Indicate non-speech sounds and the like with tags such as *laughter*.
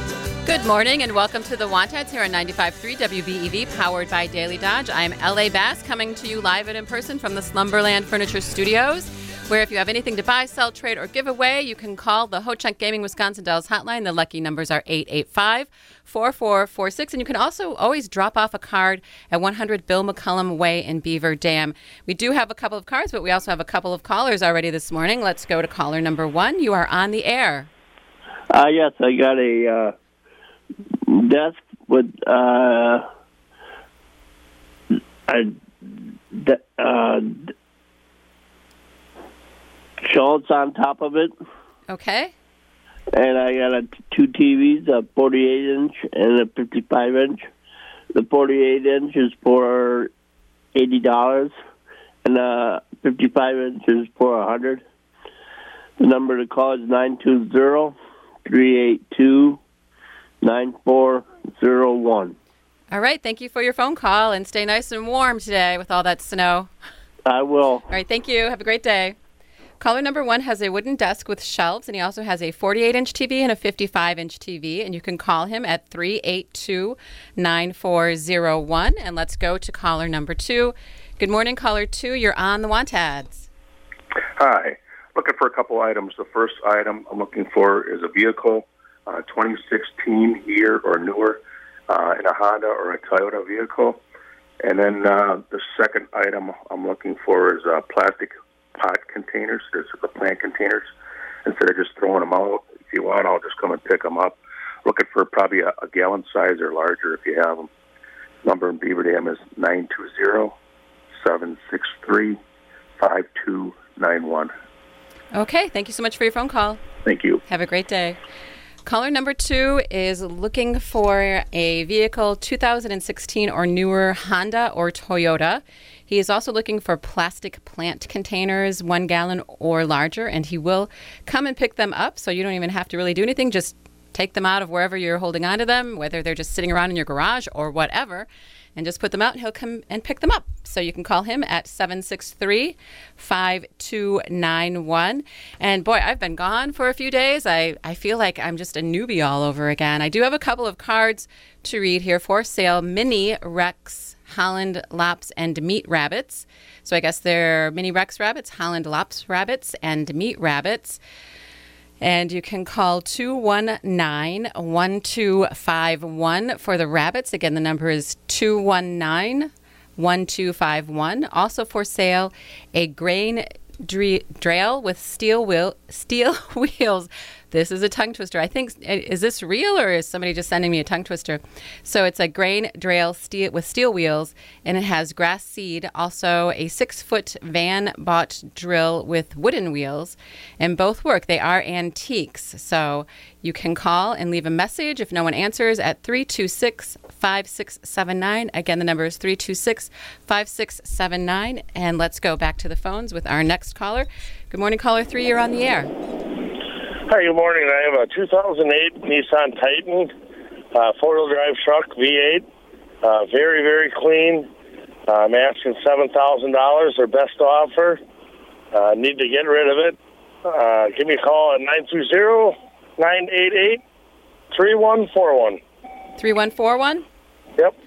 Good morning and welcome to the Want Ads here on 95.3 WBEV, powered by Daily Dodge. I'm LA Bass coming to you live and in person from the Slumberland Furniture Studios, where if you have anything to buy, sell, trade, or give away, you can call the Ho Chunk Gaming Wisconsin Dells hotline. The lucky numbers are 885 4446. And you can also always drop off a card at 100 Bill McCullum Way in Beaver Dam. We do have a couple of cards, but we also have a couple of callers already this morning. Let's go to caller number one. You are on the air. Uh, yes, I got a uh, desk with uh, a de- uh, shelves on top of it, Okay. and I got a, two TVs, a 48 inch and a 55 inch. The 48 inch is for eighty dollars, and the 55 inch is for a hundred. The number to call is nine two zero three eight two nine four zero one. All right. Thank you for your phone call and stay nice and warm today with all that snow. I will. All right, thank you. Have a great day. Caller number one has a wooden desk with shelves, and he also has a 48 inch TV and a 55 inch TV. And you can call him at 382 9401. And let's go to caller number two. Good morning, caller two. You're on the Want Ads. Hi. Looking for a couple items. The first item I'm looking for is a vehicle, uh, 2016 year or newer, uh, in a Honda or a Toyota vehicle. And then uh, the second item I'm looking for is uh, plastic pot containers. There's the plant containers. Instead of just throwing them out, if you want, I'll just come and pick them up. Looking for probably a, a gallon size or larger if you have them. Number in Beaver Dam is 920 763 5291. Okay, thank you so much for your phone call. Thank you. Have a great day. Caller number two is looking for a vehicle 2016 or newer Honda or Toyota. He is also looking for plastic plant containers, one gallon or larger, and he will come and pick them up. So you don't even have to really do anything. Just take them out of wherever you're holding onto them, whether they're just sitting around in your garage or whatever, and just put them out and he'll come and pick them up. So you can call him at 763 5291. And boy, I've been gone for a few days. I, I feel like I'm just a newbie all over again. I do have a couple of cards to read here for sale Mini Rex Holland Lops and Meat Rabbits. So I guess they're Mini Rex Rabbits, Holland Lops Rabbits, and Meat Rabbits. And you can call 219 1251 for the rabbits. Again, the number is 219 1251. Also for sale, a grain dre- drail with steel wheel steel *laughs* wheels. This is a tongue twister. I think eh, is this real or is somebody just sending me a tongue twister? So it's a grain drail steel with steel wheels, and it has grass seed. Also a six foot Van Brunt drill with wooden wheels, and both work. They are antiques. So you can call and leave a message if no one answers at 326 5679. Again, the number is 326 5679. And let's go back to the phones with our next caller. Good morning, caller three. You're on the air. Hi, good morning. I have a 2008 Nissan Titan, uh, four-wheel drive truck, V8. Uh, very, very clean. Uh, I'm asking seven thousand dollars. Their best offer. Uh, need to get rid of it. Uh, give me a call at 920-988-3141. 3141. Yep.